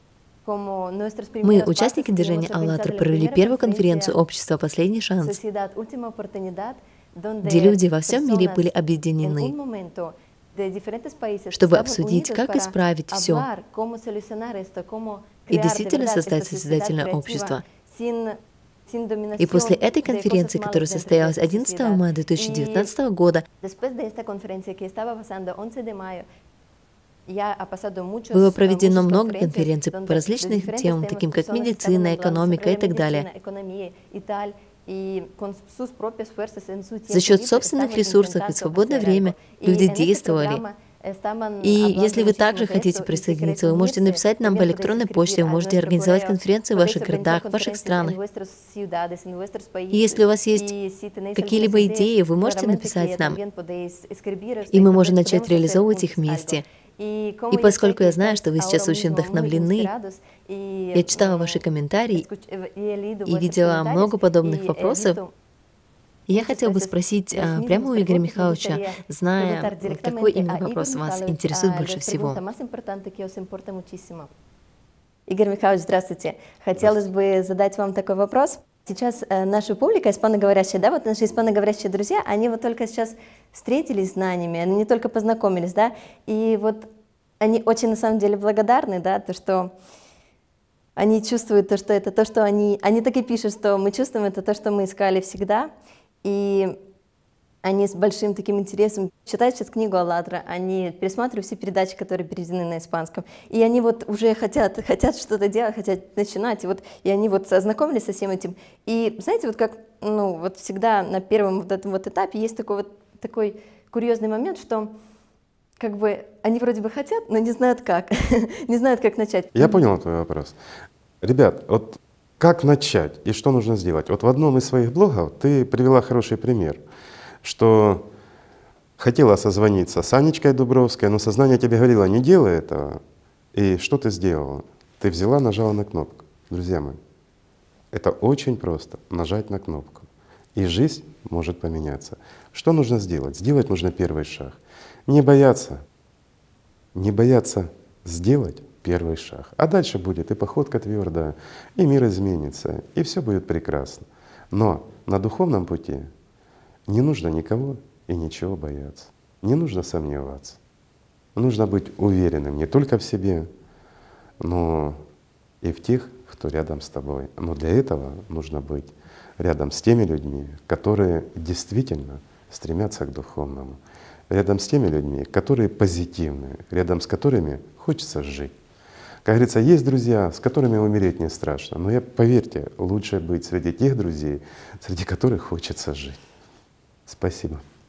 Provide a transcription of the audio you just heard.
Мы, участники движения «АЛЛАТРА», провели первую конференцию общества «Последний шанс», где люди во всем мире были объединены чтобы обсудить, как исправить все и действительно создать созидательное общество. И после этой конференции, которая состоялась 11 мая 2019 года, было проведено много конференций по различным темам, таким как медицина, экономика и так далее. За счет собственных ресурсов и свободное время люди действовали. И если вы также хотите присоединиться, вы можете написать нам по электронной почте, вы можете организовать конференции в ваших городах, в ваших странах. И если у вас есть какие-либо идеи, вы можете написать нам, и мы можем начать реализовывать их вместе. И поскольку я знаю, что вы сейчас очень вдохновлены, я читала ваши комментарии и видела много подобных вопросов, я хотела бы спросить а, прямо у Игоря Михайловича, зная, какой именно вопрос вас интересует больше всего. Игорь Михайлович, здравствуйте. Хотелось бы задать вам такой вопрос. Сейчас э, наша публика, испаноговорящая, да, вот наши испаноговорящие друзья, они вот только сейчас встретились с знаниями, они не только познакомились, да, и вот они очень на самом деле благодарны, да, то, что они чувствуют то, что это то, что они, они так и пишут, что мы чувствуем, это то, что мы искали всегда, и они с большим таким интересом читают сейчас книгу «АЛЛАТРА», они пересматривают все передачи, которые переведены на испанском, и они вот уже хотят, хотят что-то делать, хотят начинать, и вот и они вот ознакомились со всем этим. И знаете, вот как, ну, вот всегда на первом вот этом вот этапе есть такой вот такой курьезный момент, что как бы они вроде бы хотят, но не знают как, не знают, как начать. Я понял твой вопрос. Ребят, вот как начать и что нужно сделать? Вот в одном из своих блогов ты привела хороший пример — что хотела созвониться с Анечкой Дубровской, но сознание тебе говорило, не делай этого. И что ты сделала? Ты взяла, нажала на кнопку. Друзья мои, это очень просто — нажать на кнопку. И жизнь может поменяться. Что нужно сделать? Сделать нужно первый шаг. Не бояться, не бояться сделать первый шаг. А дальше будет и походка твердая, и мир изменится, и все будет прекрасно. Но на духовном пути не нужно никого и ничего бояться. Не нужно сомневаться. Нужно быть уверенным не только в себе, но и в тех, кто рядом с тобой. Но для этого нужно быть рядом с теми людьми, которые действительно стремятся к духовному, рядом с теми людьми, которые позитивны, рядом с которыми хочется жить. Как говорится, есть друзья, с которыми умереть не страшно, но я, поверьте, лучше быть среди тех друзей, среди которых хочется жить. Спасибо.